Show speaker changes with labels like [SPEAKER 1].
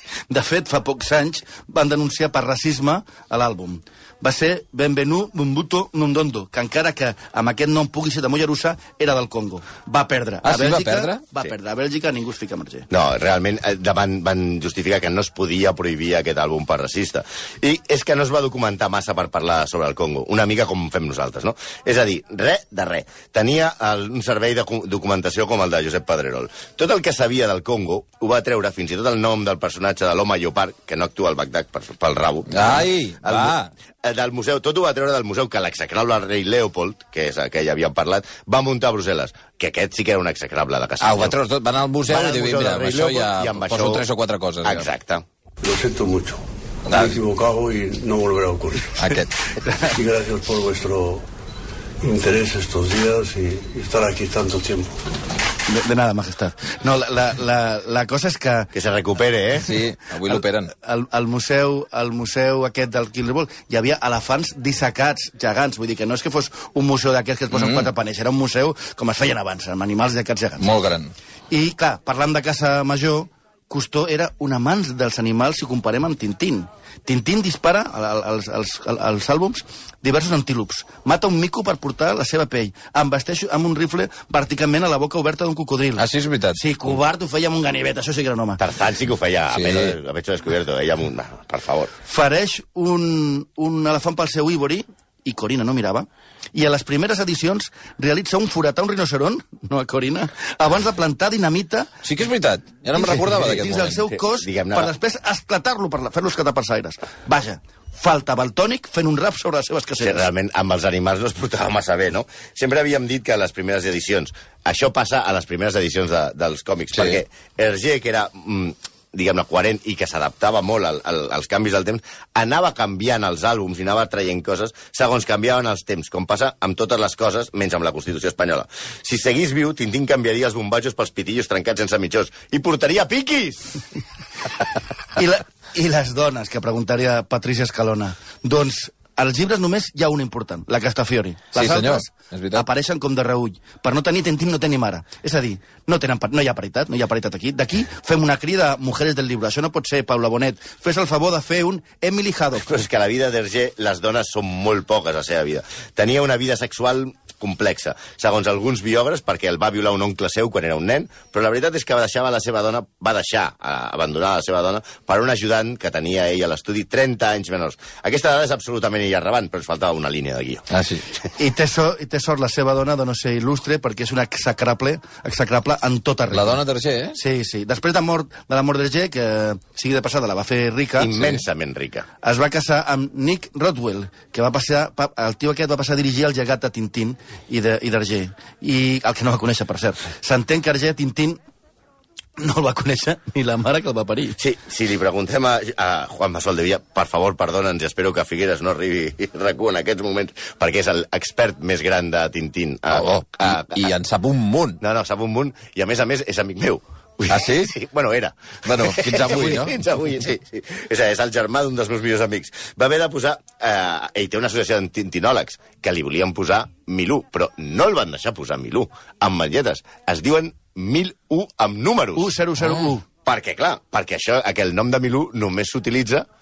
[SPEAKER 1] De fet, fa pocs anys van denunciar per racisme a l'àlbum. Va ser Benvenu Mumbuto Nundondo, que encara que amb aquest nom pugui ser de Molla Russa, era del Congo. Va perdre.
[SPEAKER 2] Ah,
[SPEAKER 1] a
[SPEAKER 2] sí, va
[SPEAKER 1] Bèlgica,
[SPEAKER 2] perdre?
[SPEAKER 1] Va
[SPEAKER 3] Sí.
[SPEAKER 1] perdre. A Bèlgica ningú es fica marger.
[SPEAKER 3] No, realment eh, de- van, van justificar que no es podia prohibir aquest àlbum per racista. I és que no es va documentar massa per parlar sobre el Congo, una mica com fem nosaltres, no? És a dir, res de res. Tenia el, un servei de cu- documentació com el de Josep Pedrerol. Tot el que sabia del Congo ho va treure fins i tot el nom del personatge de l'home Llopard, que no actua al Bagdad per, pel rabo.
[SPEAKER 2] Ai,
[SPEAKER 3] el,
[SPEAKER 2] va.
[SPEAKER 3] eh, Del museu, tot ho va treure del museu que l'execrable rei Leopold, que és el que ja havíem parlat, va muntar a Brussel·les, que aquest sí que era un execrable de
[SPEAKER 2] Ah,
[SPEAKER 3] casa.
[SPEAKER 2] ho va treure tot, va anar al museu
[SPEAKER 3] Van al
[SPEAKER 2] i diu,
[SPEAKER 3] Museu
[SPEAKER 2] mira,
[SPEAKER 3] del
[SPEAKER 2] amb
[SPEAKER 3] Rei
[SPEAKER 2] això ja
[SPEAKER 3] Leopold i amb
[SPEAKER 2] poso tres o quatre coses. ja.
[SPEAKER 3] Exacto.
[SPEAKER 4] Lo siento mucho.
[SPEAKER 5] Ah
[SPEAKER 4] Me
[SPEAKER 2] Dale.
[SPEAKER 4] he equivocado y no volverá a ocurrir.
[SPEAKER 2] Aquest.
[SPEAKER 4] Y gracias por vuestro interés estos días y y estar aquí tanto tiempo.
[SPEAKER 1] De, de nada, majestat. No, la, la, la, la cosa és que...
[SPEAKER 3] Que se recupere, eh?
[SPEAKER 2] Sí, avui l'operen.
[SPEAKER 1] Al, al, museu, al museu aquest del Kilderbol hi havia elefants dissecats, gegants. Vull dir que no és que fos un museu d'aquests que es posen mm. quatre paners, era un museu com es feien abans, amb animals d'aquests gegants.
[SPEAKER 2] Molt gran.
[SPEAKER 1] I, clar, parlant de Casa Major, Cousteau era un amant dels animals si ho comparem amb Tintín. Tintín dispara al- al- als, als, als, als àlbums diversos antílops. Mata un mico per portar la seva pell. Envesteix amb un rifle verticalment a la boca oberta d'un cocodril.
[SPEAKER 2] Ah, sí, és veritat.
[SPEAKER 1] Sí, covard ho feia amb un ganivet, això sí que era un home.
[SPEAKER 3] Tarzán sí que ho feia,
[SPEAKER 2] Sí.
[SPEAKER 3] a pecho, a pecho descubierto, ella amb un... Per favor.
[SPEAKER 1] Fareix un, un elefant pel seu íbori, i Corina no mirava, i a les primeres edicions realitza un forat a un rinoceron, no a Corina, abans de plantar dinamita
[SPEAKER 2] Sí que és veritat. Ja no em recordava d'aquest
[SPEAKER 1] dins
[SPEAKER 2] moment.
[SPEAKER 1] del seu cos
[SPEAKER 3] Sí, diguem-ne.
[SPEAKER 1] per després esclatar-lo, per la- fer-lo esclatar per l'aire. Vaja, falta Baltònic fent un rap sobre les seves
[SPEAKER 3] Sí,
[SPEAKER 1] caceres.
[SPEAKER 3] realment, amb els animals no es portava massa bé, no? Sempre havíem dit que a les primeres edicions... Això passa a les primeres edicions de, dels còmics,
[SPEAKER 2] Sí.
[SPEAKER 3] perquè Hergé, que era mm, diguem-ne, coherent i que s'adaptava molt al, al, als canvis del temps, anava canviant els àlbums i anava traient coses segons canviaven els temps, com passa amb totes les coses, menys amb la Constitució espanyola. Si seguís viu, Tintín canviaria els bombajos pels pitillos trencats sense mitjors i portaria piquis!
[SPEAKER 1] I, la, I les dones, que preguntaria Patricia Escalona. Doncs als llibres només hi ha una important, la Castafiori. Les
[SPEAKER 2] Sí, senyor,
[SPEAKER 1] altres
[SPEAKER 2] és veritat.
[SPEAKER 1] apareixen com de reull. Per no tenir tentim no tenim ara. És a dir, no, tenen, par- no hi ha paritat, no hi ha paritat aquí. D'aquí fem una crida a Mujeres del Llibre. Això no pot ser, Paula Bonet. Fes el favor de fer un Emily Haddock.
[SPEAKER 3] Però és que a la vida d'Hergé les dones són molt poques a la seva vida. Tenia una vida sexual complexa, segons alguns biògrafs, perquè el va violar un oncle seu quan era un nen, però la veritat és que va deixar la seva dona, va deixar eh, abandonar la seva dona per un ajudant que tenia ell a l'estudi 30 anys menors. Aquesta dada és absolutament irrelevant, però ens faltava una línia de guió.
[SPEAKER 2] Ah, sí.
[SPEAKER 1] I té, so, I té sort la seva dona de no ser il·lustre perquè és una execrable, execrable en tota regla.
[SPEAKER 2] La dona tercer, eh?
[SPEAKER 1] Sí, sí. Després de, mort, de la mort d'Hergé, que sigui de passada la va fer
[SPEAKER 2] Ah,
[SPEAKER 1] rica...
[SPEAKER 3] Immensament rica.
[SPEAKER 1] es va casar amb Nick Rodwell, que va passar, pa- el tio aquest va passar a dirigir el llegat de Tintín i de- i d'Hergé, i, el que no va conèixer, per cert. S'entén que Hergé Tintín no el va conèixer ni la mare que el va parir.
[SPEAKER 3] Sí, si li preguntem a, a Juan Masol de Villa, per favor, perdona'ns, espero que Figueres no arribi rac en aquests moments, perquè és l'expert més gran de Tintín. Ah, A,
[SPEAKER 2] Oh,
[SPEAKER 3] a,
[SPEAKER 2] i, I en sap un munt.
[SPEAKER 3] No, no, sap un munt, i a més a més és amic meu.
[SPEAKER 2] Ah, sí?
[SPEAKER 3] sí bueno, era.
[SPEAKER 2] Bueno, fins avui, no?
[SPEAKER 3] Fins avui, sí. sí. És, és el germà d'un dels meus millors amics. Va haver de posar... Eh, ell té una associació de tintinòlegs que li volien posar Milú, però no el van deixar posar Milú, amb manlletes. Es diuen 1001 amb números. Ah.
[SPEAKER 1] 1001.
[SPEAKER 3] Perquè, clar, perquè això, aquell nom de Milú només s'utilitza